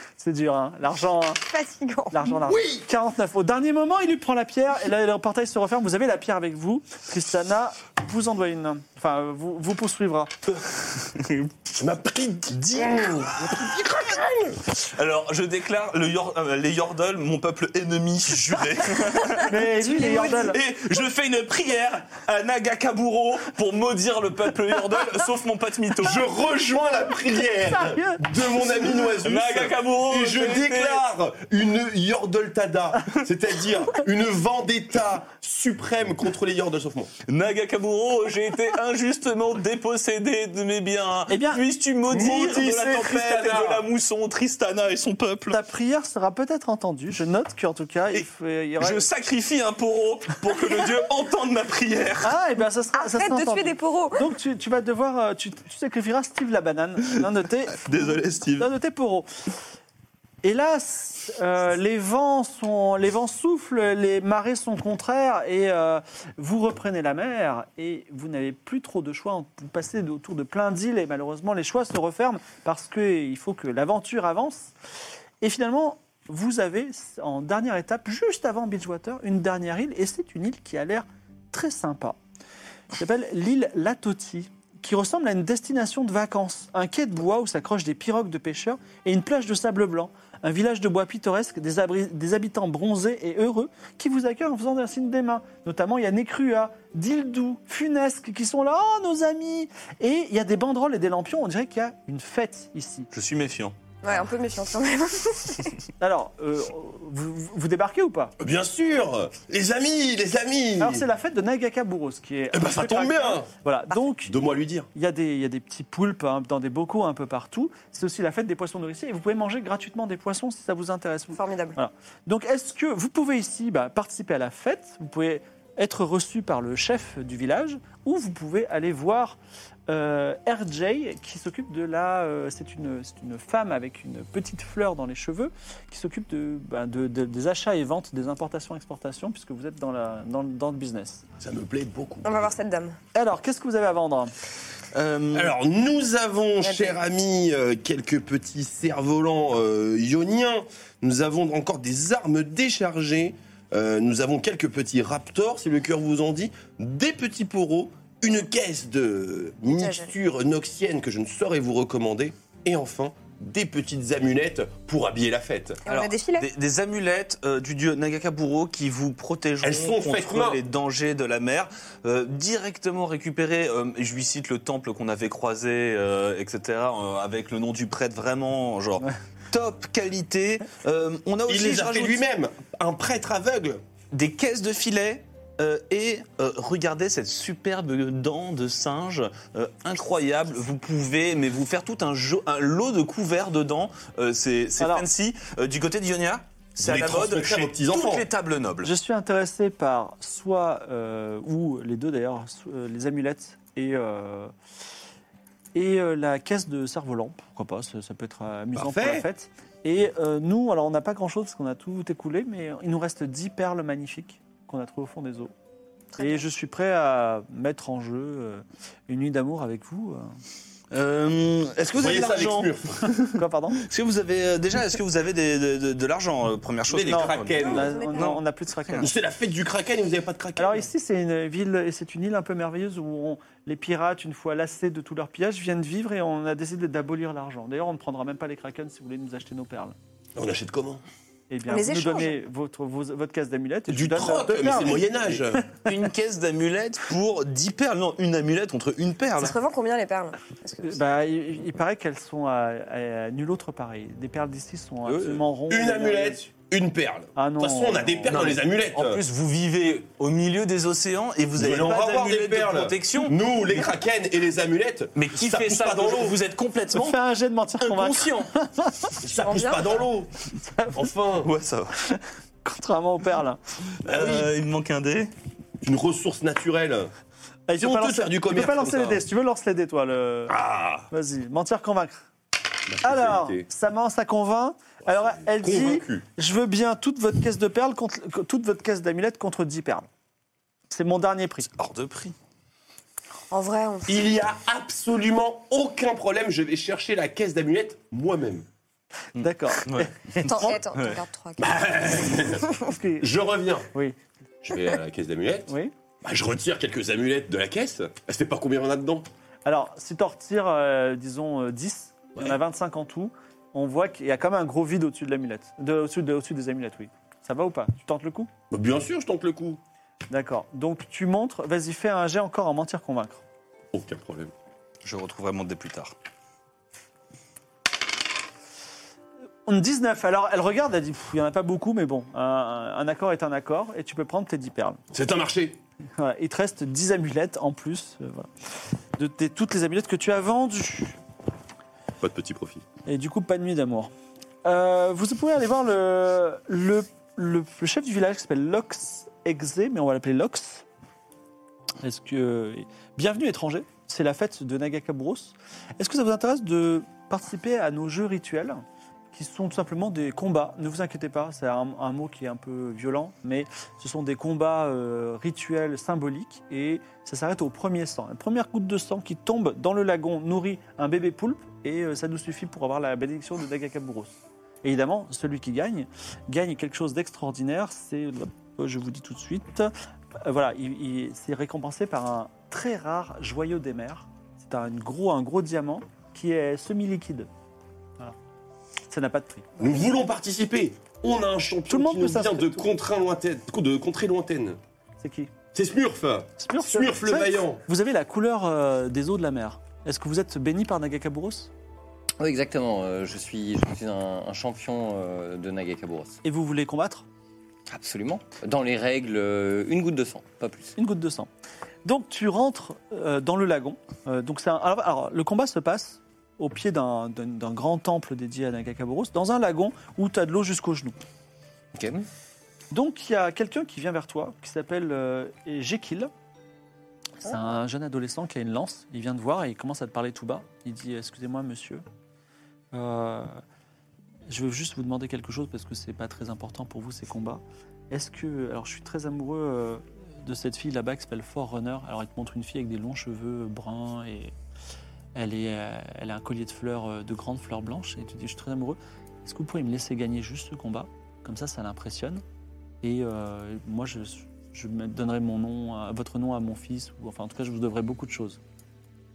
C'est dur, hein. L'argent, hein. Fatigant. l'argent, l'argent. 49. Au dernier moment, il lui prend la pierre et là, le portail se referme. Vous avez la pierre avec vous. Tristana vous en doit une. Enfin, euh, vous, vous poursuivra. Tu m'as pris 10 Alors, je déclare le Yor- euh, les Yordles mon peuple ennemi juré. Mais lui, il est Yordle. Et je fais une prière à Nagakaburo pour maudire le peuple Yordle, sauf mon pote Mito. Je rejoins la prière Sérieux de mon ami Noisus. Nagakaburo Et je déclare une Yordeltada, c'est-à-dire une vendetta suprême contre les Yordles sauf moi. Nagakaburo, j'ai été injustement dépossédé de mes biens. Eh bien, Puisses-tu maudire maudissez de la tempête Tristana. et de la mousson Tristana et son peuple Ta prière sera peut-être entendue. Je note qu'en tout cas, Et il, faut, il y aura- Je sacrifie un poro pour que le dieu entende ma prière. Ah, et bien, ça sera. ça Arrête sera de entendu. tuer des poros. Donc, tu, tu vas devoir. euh, Tu, tu sacrifieras Steve la banane, l'un de tes Désolé, Steve. D'un de tes poros. Hélas, euh, les, vents sont, les vents soufflent, les marées sont contraires et euh, vous reprenez la mer et vous n'avez plus trop de choix. Vous passez autour de plein d'îles et malheureusement les choix se referment parce qu'il faut que l'aventure avance. Et finalement, vous avez en dernière étape, juste avant Beachwater, une dernière île et c'est une île qui a l'air très sympa. Elle s'appelle l'île Latoti qui ressemble à une destination de vacances. Un quai de bois où s'accrochent des pirogues de pêcheurs et une plage de sable blanc. Un village de bois pittoresque, des, abri- des habitants bronzés et heureux qui vous accueillent en faisant un signe des mains. Notamment, il y a Nécrua, Dildou, Funesque qui sont là, oh nos amis Et il y a des banderoles et des lampions, on dirait qu'il y a une fête ici. Je suis méfiant. Ouais, un peu méfiante quand même. Alors, euh, vous, vous- vous débarquez ou pas Bien sûr Les amis, les amis Alors, c'est la fête de Nagakaburos qui est. Eh ben, ça tombe bien Voilà, donc De moi lui dire. Il y, a des, il y a des petits poulpes hein, dans des bocaux un peu partout. C'est aussi la fête des poissons nourriciers. Et vous pouvez manger gratuitement des poissons si ça vous intéresse. Formidable. Donc, est-ce que vous pouvez ici bah, participer à la fête Vous pouvez être reçu par le chef du village ou vous pouvez aller voir euh, RJ qui s'occupe de la. euh, c'est une, c'est une femme avec une petite fleur dans les cheveux qui s'occupe de, bah, de- de- des achats et ventes, des importations-exportations, puisque vous êtes dans, la, dans, dans le business. Ça me plaît beaucoup. On va voir cette dame. Alors, qu'est-ce que vous avez à vendre Mm. Alors, nous avons, cher ami, euh, quelques petits cerfs-volants euh, ioniens. Nous avons encore des armes déchargées. Euh, nous avons quelques petits raptors, si le cœur vous en dit. Des petits poros. Une caisse de mixture noxienne que je ne saurais vous recommander. Et enfin, des petites amulettes pour habiller la fête. Et on a des filets. des, des amulettes euh, du dieu Nagakaburo qui vous protégeront Elles sont faites contre main. les dangers de la mer. Euh, directement récupérées, euh, je lui cite le temple qu'on avait croisé, euh, etc., euh, avec le nom du prêtre vraiment, genre top qualité. Euh, on a aussi Il les je a fait rajoute, lui-même. Un prêtre aveugle. des caisses de filets. euh, et euh, regardez cette superbe dent de singe euh, incroyable. Vous pouvez, mais vous faire tout un, jeu- un lot de couverts dedans. Euh, c'est c'est Alors- fancy. Euh, du côté d'Ionia, Vous c'est à les la mode transmettrez à chez vos petits-enfants. toutes les tables nobles. Je suis intéressé par soit, euh, ou les deux d'ailleurs, so- euh, les amulettes et, euh, et euh, la caisse de cerf-volant. Pourquoi pas, ça, ça peut être euh, amusant pour Parfait. la fête. Et euh, nous, alors on n'a pas grand-chose parce qu'on a tout écoulé, mais il nous reste 10 perles magnifiques qu'on a trouvées au fond des eaux. Très et bien. je suis prêt à mettre en jeu euh, une nuit d'amour avec vous. euh. Euh, est-ce que vous avez voyez de ça avec l'argent Smurf. Quoi, pardon Est-ce que vous avez euh, déjà Est-ce que vous avez des- de, de- de l'argent euh, Première chose. Mais les Non. kraken. On a- vous on- mettez- Non, on n'a plus de kraken. C'est la fête du kraken et vous n'avez pas de kraken. Alors ici, c'est une ville et c'est une île un peu merveilleuse où on- les pirates, une fois lassés de tout leur pillage, viennent vivre et on a décidé d'abolir l'argent. D'ailleurs, on ne prendra même pas les kraken si vous voulez nous acheter nos perles. On achète comment Eh bien, On les vous nous échange. donnez votre, vos- votre caisse d'amulette et je Du vous donne troc, deux mais c'est perles. le Moyen-Âge. Une caisse d'amulettes pour 10 perles. Non, une amulette contre une perle. Ça se revend combien les perles Parce que- Euh, bah, il, il paraît qu'elles sont à, à- à nul autre pareil. Les perles d'ici sont Euh, absolument rondes. Une amulette, une perle. Ah De non. toute façon, on a des perles Non, dans mais les amulettes. En plus, vous vivez au milieu des océans et vous Mais n'avez on va pas avoir des d'amulette de perles. protection. Nous, les kraken et les amulettes, Mais qui fait pousse ça pas dans l'eau Vous êtes complètement Fais un jet de mentir convaincre. inconscient. Ça rends pousse bien pas dans l'eau. Enfin, Ouais, ça va. Contrairement aux perles. Euh, il me manque un dé. une ressource naturelle. Ah, il C'est faut pas honteux de lancer- faire il du faut commerce pas comme lancer ça. les dés. Si tu veux, lance les dés, toi. Le... Ah, Vas-y, mentir convaincre. ma Alors, spécialité. ça ment, ça convainc. Alors, elle dit Convaincu. Je veux bien toute votre caisse de perles, contre, toute votre caisse d'amulettes contre 10 perles. C'est mon dernier prix. Hors de prix. En vrai, on... Il y a absolument aucun problème. Je vais chercher la caisse d'amulettes moi-même. D'accord. Ouais. Attends, Prends- attends, Ouais. tu gardes trois. Parce que- Je reviens. Oui, Je vais à la caisse d'amulettes. oui. Bah, je retire quelques amulettes de la caisse. Ça fait pas combien on a dedans. Alors, si t'en retires, euh, disons, euh, 10, il y en a Ouais. 25 en tout, on voit qu'il y a quand même un gros vide au-dessus de l'amulette. De, au-dessus, de- au-dessus des amulettes, oui. Ça va ou pas Tu tentes le coup Bah, bien sûr, je tente le coup. D'accord. Donc, tu montres. Vas-y, fais un jet encore en mentir-convaincre. Aucun problème. Je retrouverai mon dé plus tard. 19. Alors, elle regarde, elle dit Pff, Il n'y en a pas beaucoup, mais bon, un- un accord est un accord, et tu peux prendre tes 10 perles. C'est un marché. Voilà, il te reste 10 amulettes en plus euh, voilà, de tes- toutes les amulettes que tu as vendues. Pas de petit profit. Et du coup, pas de nuit d'amour. Euh, vous pouvez aller voir le, le, le- le chef du village qui s'appelle Lox Exe, mais on va l'appeler Lox. Est-ce que. euh, Bienvenue étranger, c'est la fête de Nagakabros. Est-ce que ça vous intéresse de participer à nos jeux rituels qui sont tout simplement des combats. Ne vous inquiétez pas, c'est un, un mot qui est un peu violent, mais ce sont des combats euh, rituels symboliques et ça s'arrête au premier sang. La première goutte de sang qui tombe dans le lagon nourrit un bébé poulpe et euh, ça nous suffit pour avoir la bénédiction de Dagakaburos. Évidemment, celui qui gagne gagne quelque chose d'extraordinaire. C'est, hop, je vous dis tout de euh, suite, Euh, voilà, il- il- c'est récompensé par un très rare joyau des mers. c'est un gros, un gros diamant qui est semi-liquide. Voilà. Ça n'a pas de prix. Nous voulons participer. On a un champion Tout le monde qui peut nous vient s'inscrire, de tout. contraintes lointaines- de contrées lointaines. C'est qui C'est Smurf. Smurf, Smurf le Ça, vaillant. Vous avez la couleur euh, des eaux de la mer. Est-ce que vous êtes béni par Nagakaburos Oui, exactement. euh, je suis, je suis un, un champion euh, de Nagakaburos. Et vous voulez combattre Absolument. Dans les règles, euh, une goutte de sang, pas plus. Une goutte de sang. Donc tu rentres euh, dans le lagon. Euh, donc c'est un- alors, alors, le combat se passe au pied d'un d'un- d'un grand temple dédié à Nagakaburos, dans un lagon où tu as de l'eau jusqu'aux genoux. Ok. Donc il y a quelqu'un qui vient vers toi, qui s'appelle euh, Jekyll. C'est un jeune adolescent qui a une lance. Il vient te voir et il commence à te parler tout bas. Il dit Excusez-moi, monsieur. Euh, je veux juste vous demander quelque chose parce que c'est pas très important pour vous ces combats. Est-ce que. Alors je suis très amoureux euh, de cette fille là-bas qui s'appelle Forerunner. Alors il te montre une fille avec des longs cheveux bruns et. Elle, est, euh, elle a un collier de fleurs, euh, de grandes fleurs blanches. Et tu dis Je suis très amoureux. Est-ce que vous pouvez me laisser gagner juste ce combat Comme ça, ça l'impressionne. Et euh, moi, je, je me donnerai mon nom, à- votre nom à mon fils, ou enfin, en tout cas, je vous devrai beaucoup de choses.